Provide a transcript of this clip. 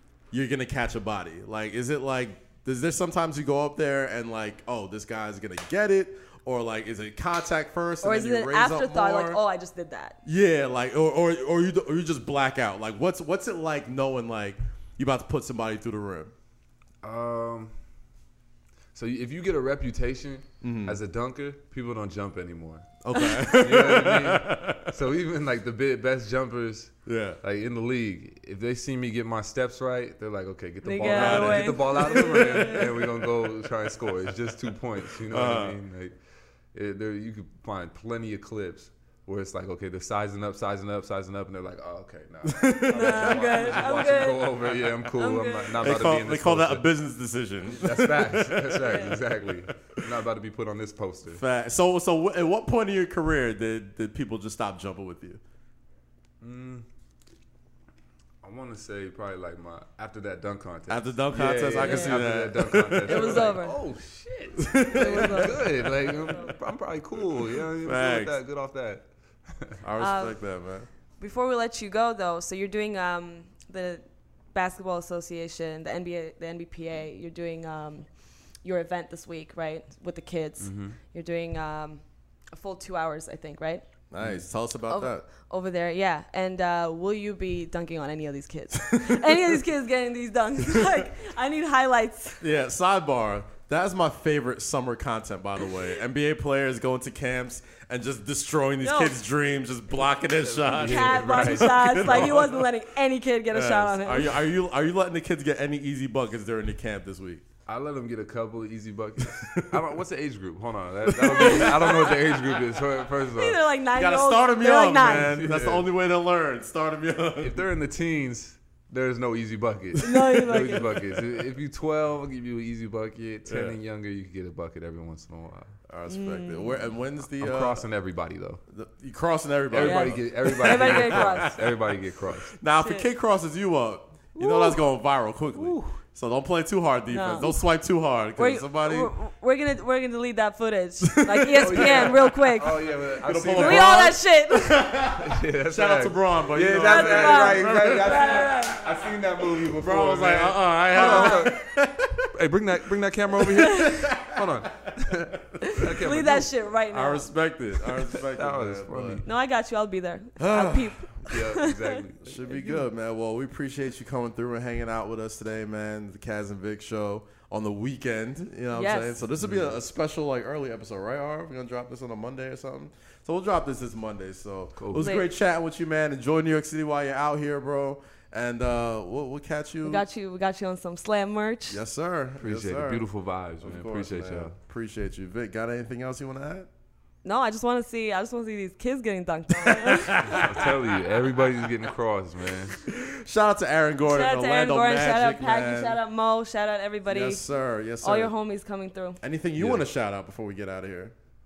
you're gonna catch a body? Like, is it like? Is there sometimes you go up there and like, oh, this guy's gonna get it, or like, is it contact first? and Or then is you it an raise up afterthought? Like, more? oh, I just did that. Yeah, like or or, or you or you just black out. Like what's what's it like knowing like you about to put somebody through the rim? Um, so if you get a reputation as a dunker, people don't jump anymore. Okay. You know what I mean? So even like the bi- best jumpers, yeah. like in the league, if they see me get my steps right, they're like, okay, get the They ball get out of out, of the get the way. ball out of the rim, and we're gonna go try and score. It's just two points, you know Uh-huh. what I mean? Like, it, there you could find plenty of clips where it's like, okay, they're sizing up, sizing up, sizing up, and they're like, oh, okay, nah, I'm good. I'm watch them good. go over, yeah, I'm cool, I'm I'm, good. not, not They about to be call in they this call that a poster. business decision. That's facts. That's facts. Exactly. I'm not about to be put on this poster. Fact. So so wh- at what point in your career did did people just stop jumping with you? I want to say probably like my after that dunk contest. After dunk contest, I can see after that. dunk contest, It I was like, over. oh shit! Like, I'm good. Like I'm, I'm probably cool. You know, what I Facts. mean? good, off that, good off that. I Um, respect that, man. Before we let you go, though, so you're doing um, the Basketball Association, the NBA, the NBPA. You're doing um, your event this week, right, with the kids. Mm-hmm. You're doing um, a full two hours, I think, right? Nice. Tell us about over, that. over there, yeah. And uh, will you be dunking on any of these kids? any of these kids getting these dunks? like, I need highlights. Yeah, sidebar. That's my favorite summer content, by the way. NBA players going to camps and just destroying these No. kids' dreams, just blocking their shots. Cat blocking shots. Like, he wasn't letting any kid get a shot on him. Are you are you are you letting the kids get any easy buckets during the camp this week? I let them get a couple of easy buckets. I don't, what's the age group? Hold on. That, that'll be, I don't know what the age group is. Fir- First of They're all, like nine You gotta year olds. start them They're young, like nine. man. That's the Yeah. only way to learn. Start them young. if they're in the teens, There is no easy bucket. No, you no like easy it. buckets. If if you 12, I'll give you an easy bucket. 10 and younger, you can get a bucket every once in a while. I respect it. Where and when's the I'm uh, crossing everybody though. the- you crossing everybody? Everybody Yeah. get everybody, Everybody get, get crossed. Everybody get crossed. Now, if a Shit. kid crosses you up, you know that's going viral quickly. So don't play too hard defense. No. Don't swipe too hard We're, because somebody. Oh, we're, we're gonna we're gonna delete that footage like E ESPN real quick. Oh yeah, but I Gonna see pull a delete that. all that shit. Yeah, that's Shout out to right. Braun, but Yeah, you know, that's that's right. right. Exactly. I seen, I seen that movie before. Braun was like, man. uh, uh I Hold have. on, hold on. uh, hey, bring that, bring that camera over here. Hold on. Delete that shit right I now. respect it. I respect That it. was man, funny. but no, I got you. I'll be there. I'll peep. Yeah, exactly. Should be good, man. Well, we appreciate you coming through and hanging out with us today, man. The Kaz and Vic show on the weekend. You know what I'm Yes. saying? So this will be Mm-hmm. a, a special, like, early episode, right, Arv? We're going to drop this on a Monday or something. So we'll drop this this Monday. So Cool. it was Lit. great chatting with you, man. Enjoy New York City while you're out here, bro. And uh, we'll, we'll catch you. We got you. We got you on some slam merch. Yes, sir. Appreciate yes, it. sir. Beautiful vibes, Of man. course, Appreciate man. y'all. Appreciate you, Vic. Got anything else you want to add? No, I just want to see. I just want to see these kids getting dunked on. I'm telling you, everybody's getting crossed, man. Shout out to Aaron Gordon, shout out to Aaron Orlando Gordon. Magic, shout out Packy. man. Shout out Mo. Shout out everybody. Yes, sir. Yes, sir. All your homies coming through. Anything you Yeah. want to shout out before we get out of here?